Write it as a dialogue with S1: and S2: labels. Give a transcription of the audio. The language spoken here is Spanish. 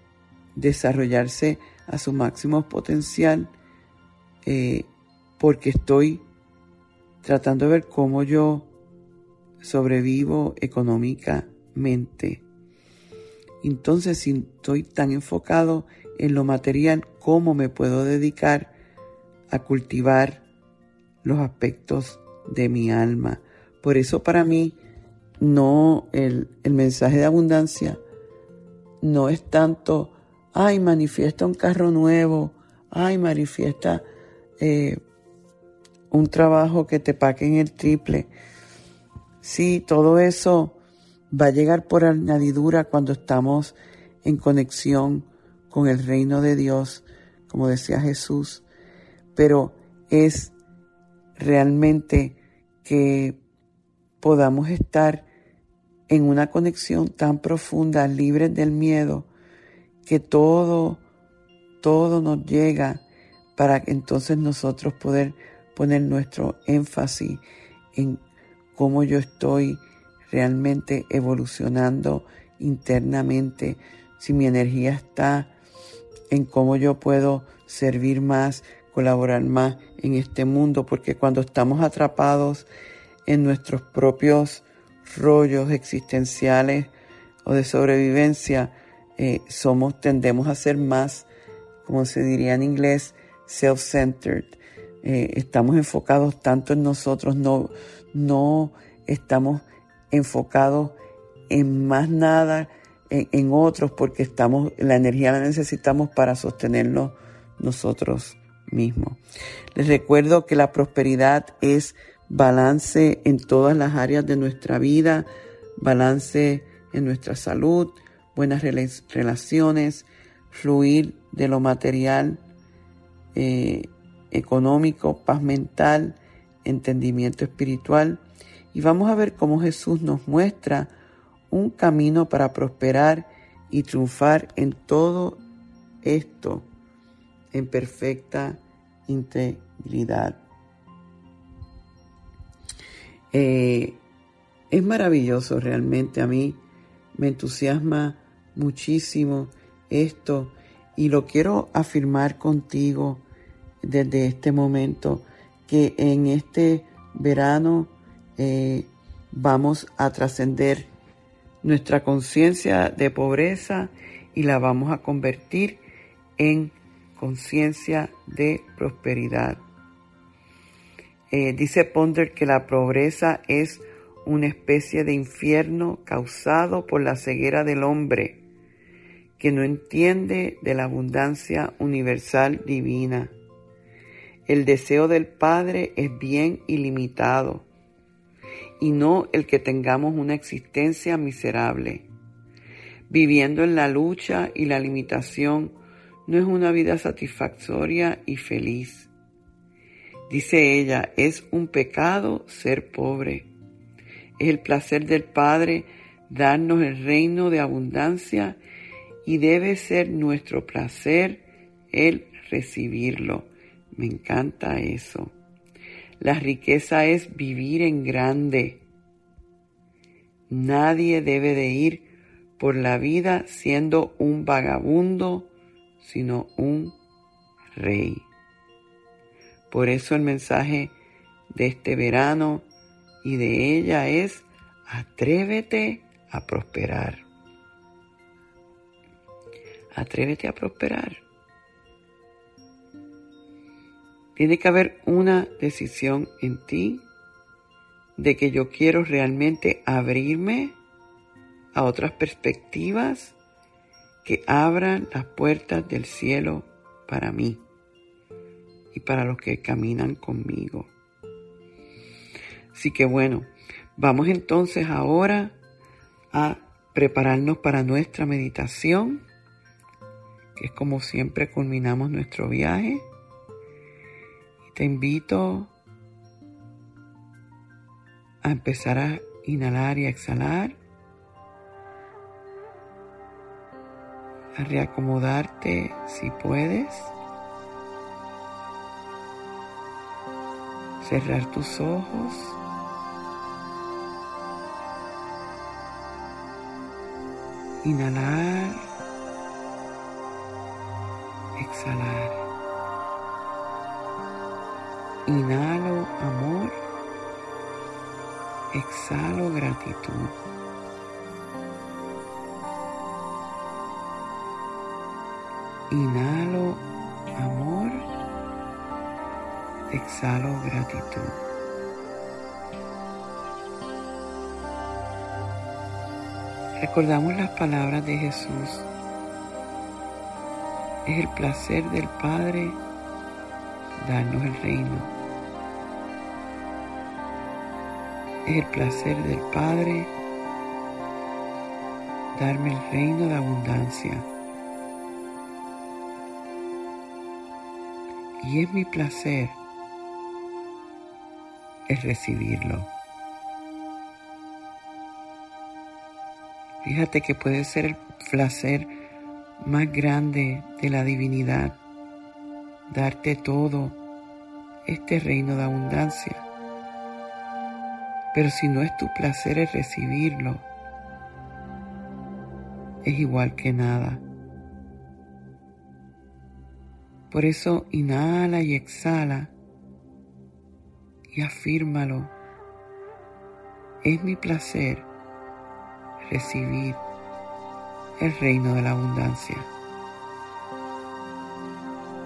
S1: desarrollarse a su máximo potencial eh, porque estoy tratando de ver cómo yo sobrevivo económicamente. Entonces, si estoy tan enfocado en lo material, ¿cómo me puedo dedicar a cultivar los aspectos de mi alma? Por eso para mí, no, el, el mensaje de abundancia no es tanto ay, manifiesta un carro nuevo, ay, manifiesta eh, un trabajo que te paquen el triple. Sí, todo eso va a llegar por añadidura cuando estamos en conexión con el reino de Dios, como decía Jesús, pero es realmente que podamos estar en una conexión tan profunda, libres del miedo, que todo, todo nos llega para entonces nosotros poder poner nuestro énfasis en cómo yo estoy realmente evolucionando internamente, si mi energía está en cómo yo puedo servir más, colaborar más en este mundo, porque cuando estamos atrapados en nuestros propios rollos existenciales o de sobrevivencia, eh, somos, tendemos a ser más, como se diría en inglés, self-centered. Eh, estamos enfocados tanto en nosotros, no, no estamos enfocados en más nada en, otros porque estamos, la energía la necesitamos para sostenernos nosotros mismos. Les recuerdo que la prosperidad es balance en todas las áreas de nuestra vida, balance en nuestra salud, buenas relaciones, fluir de lo material, eh, económico, paz mental, entendimiento espiritual. Y vamos a ver cómo Jesús nos muestra un camino para prosperar y triunfar en todo esto en perfecta integridad. Eh, es maravilloso realmente a mí, me entusiasma muchísimo esto y lo quiero afirmar contigo desde este momento que en este verano eh, vamos a trascender nuestra conciencia de pobreza y la vamos a convertir en conciencia de prosperidad. Eh, dice Ponder que la pobreza es una especie de infierno causado por la ceguera del hombre que no entiende de la abundancia universal divina. El deseo del Padre es bien ilimitado y no el que tengamos una existencia miserable. Viviendo en la lucha y la limitación no es una vida satisfactoria y feliz. Dice ella, es un pecado ser pobre. Es el placer del Padre darnos el reino de abundancia y debe ser nuestro placer el recibirlo. Me encanta eso. La riqueza es vivir en grande. Nadie debe de ir por la vida siendo un vagabundo, sino un rey. Por eso el mensaje de este verano y de ella es atrévete a prosperar. Atrévete a prosperar. Tiene que haber una decisión en ti de que yo quiero realmente abrirme a otras perspectivas que abran las puertas del cielo para mí y para los que caminan conmigo. Así que bueno, vamos entonces ahora a prepararnos para nuestra meditación, que es como siempre culminamos nuestro viaje. Te invito a empezar a inhalar y a exhalar, a reacomodarte si puedes, cerrar tus ojos. Inhalar, exhalar. Inhalo amor, exhalo gratitud. Inhalo amor, exhalo gratitud. Recordamos las palabras de Jesús. Es el placer del Padre darnos el reino. Es el placer del Padre darme el reino de abundancia. Y es mi placer el recibirlo. Fíjate que puede ser el placer más grande de la divinidad, darte todo este reino de abundancia. Pero si no es tu placer el recibirlo, es igual que nada. Por eso inhala y exhala y afírmalo. Es mi placer recibir el reino de la abundancia.